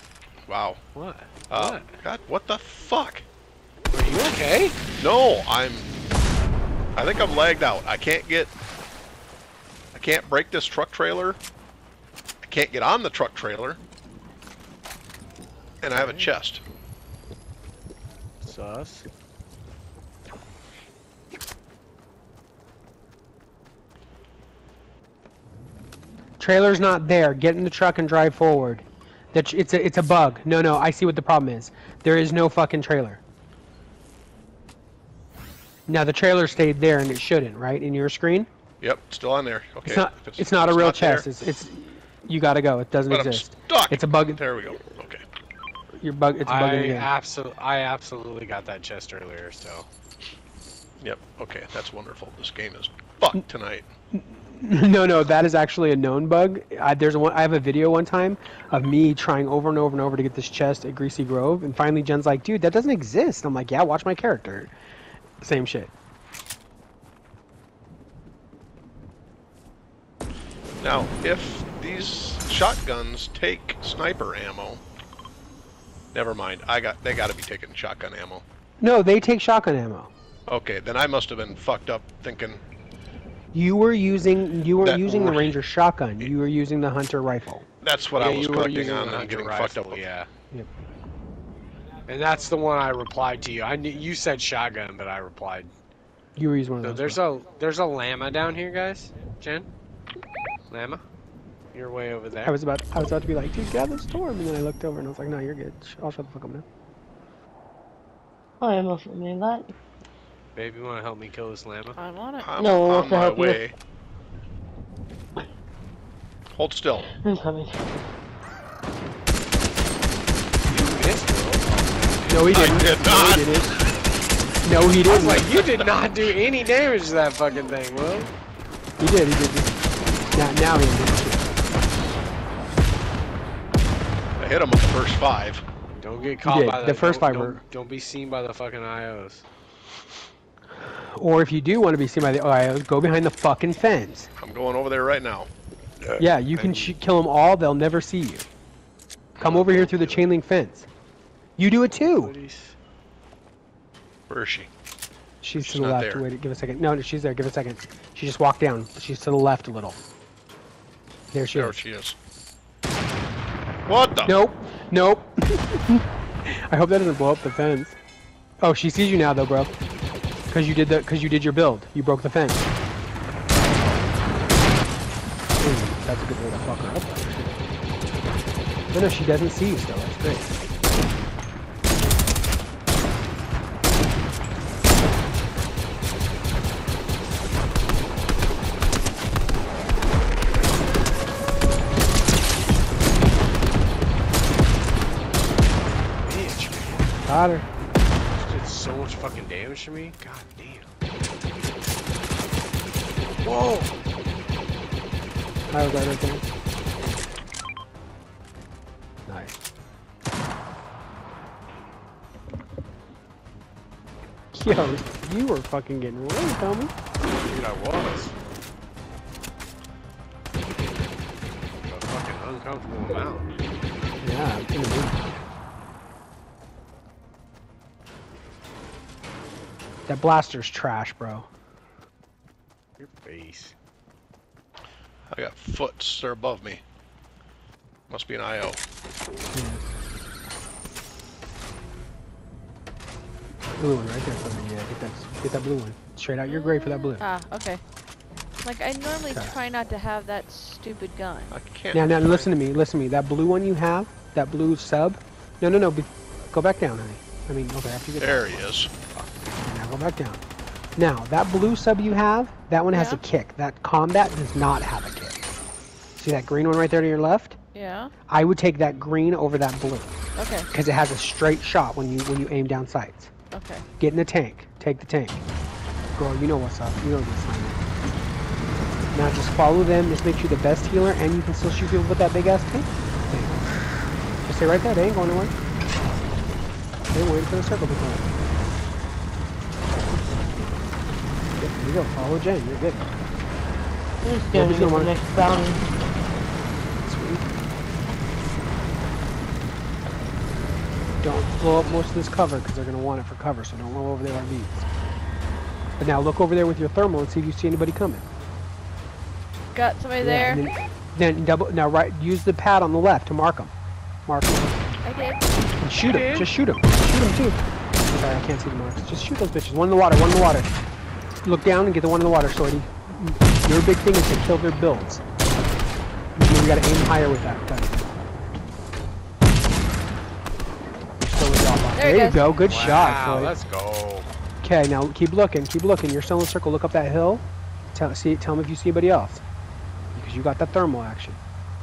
wow. What? Uh, What? God, what the fuck? Are you okay? No, I'm. I think I'm lagged out. I can't get. I can't break this truck trailer. I can't get on the truck trailer. And I have a chest. Sus. Trailer's not there. Get in the truck and drive forward. That it's a it's a bug. No, no. I see what the problem is. There is no fucking trailer. Now the trailer stayed there and it shouldn't, right? In your screen. Yep, still on there. Okay. It's not. if It's, not a if real there- chest. It's it's. You gotta go. It doesn't But I'm exist. stuck. It's a bug. There we go. Okay. Your bug. It's a bug I absolutely, I absolutely got that chest earlier. So Yep. Okay. That's wonderful. This game is fucked tonight. no, no, that is actually a known bug. I, there's one. I have a video one time of me trying over and over and over to get this chest at Greasy Grove, and finally Jen's like, "Dude, that doesn't exist." I'm like, "Yeah, watch my character." Same shit. Now, if these shotguns take sniper ammo, never mind. I got. They got to be taking shotgun ammo. No, they take shotgun ammo. Okay, then I must have been fucked up thinking. You were using you were That using the Ranger shotgun. You were using the Hunter rifle. That's what yeah, I was you were collecting using on the and getting rifle, fucked up. with. Yeah. Yep. And that's the one I replied to you. I knew you said shotgun, but I replied. You were using one So of those. there's a there's a llama down here, guys. Jen, llama, you're way over there. I was about I was about to be like, dude, get out of the storm, and then I looked over and I was like, no, you're good. I'll shut the fuck up now. Oh, I almost made that. Baby, you want to help me kill this llama? I'm on it. I'm No, we'll on my help you. way. Hold still. I'm coming. No, he I didn't. did No, he didn't. No, he didn't. was like, you did not do any damage to that fucking thing, Will. He did. He did. Now, now he did. I hit him on the first five. Don't get caught did. by The that. first don't, five were- Don't, don't be seen by the fucking IOs. Or if you do want to be seen by the OIOs, go behind the fucking fence. I'm going over there right now. Yeah, you can sh- kill them all. They'll never see you. Come over here through the chain link fence. You do it too. Where is she? She's, She's to the not left. there. Wait, give a second. No, no, she's there. Give a second. She just walked down. She's to the left a little. There she There is. she is. What the? Nope. Nope. I hope that doesn't blow up the fence. Oh, she sees you now though, bro. Cause you did the, cause you did your build. You broke the fence. Ooh, that's a good way to fuck her up. No, no, she doesn't see you still. That's great. Got her. She did so much fucking damage to me. God damn. Whoa! I was right there. Nice. Yo, you were fucking getting ready, Tommy. Dude, I was. A fucking uncomfortable amount. Yeah, That blaster's trash, bro. Your face. I got foots. They're above me. Must be an IO. Blue one right there for me. Yeah, get that, get that blue one. Straight out You're great for that blue. Ah, okay. Like I normally Okay. try not to have that stupid gun. I can't. Now, now, find- listen to me. Listen to me. That blue one you have, that blue sub. No, no, no. Be, go back down, honey. I mean, okay, after you get There he is. Go back down. Now, that blue sub you have, that one has Yeah. a kick. That combat does not have a kick. See that green one right there to your left? Yeah. I would take that green over that blue Okay. because it has a straight shot when you when you aim down sights. Okay. Get in the tank. Take the tank. Girl, you know what's up. You know this thing. Now just follow them. Just make sure the best healer, and you can still shoot people with that big ass tank. thing. Just stay right there. They ain't going nowhere. They're waiting for the circle to come. Yep, There you go. Follow Jen. You're good. I'm just gonna get gonna the next bounty. Sweet. Don't blow up most of this cover because they're going to want it for cover, so don't roll over their RVs. But now look over there with your thermal and see if you see anybody coming. Got somebody Yeah, there. then, then double. Now right, use the pad on the left to mark them. Mark them I did. and shoot them. Just shoot them. Shoot them too. Sorry, I can't see the marks. Just shoot those bitches. One in the water. One in the water. Look down and get the one in the water, Shorty. Your big thing is to kill their builds. You gotta aim higher with that. gun. Slow it drop off. There There, you go. Good wow, shot, Floyd. let's go. Okay, now keep looking. Keep looking. You're still in the circle. Look up that hill. Tell see. Tell them if you see anybody else, because you got that thermal action.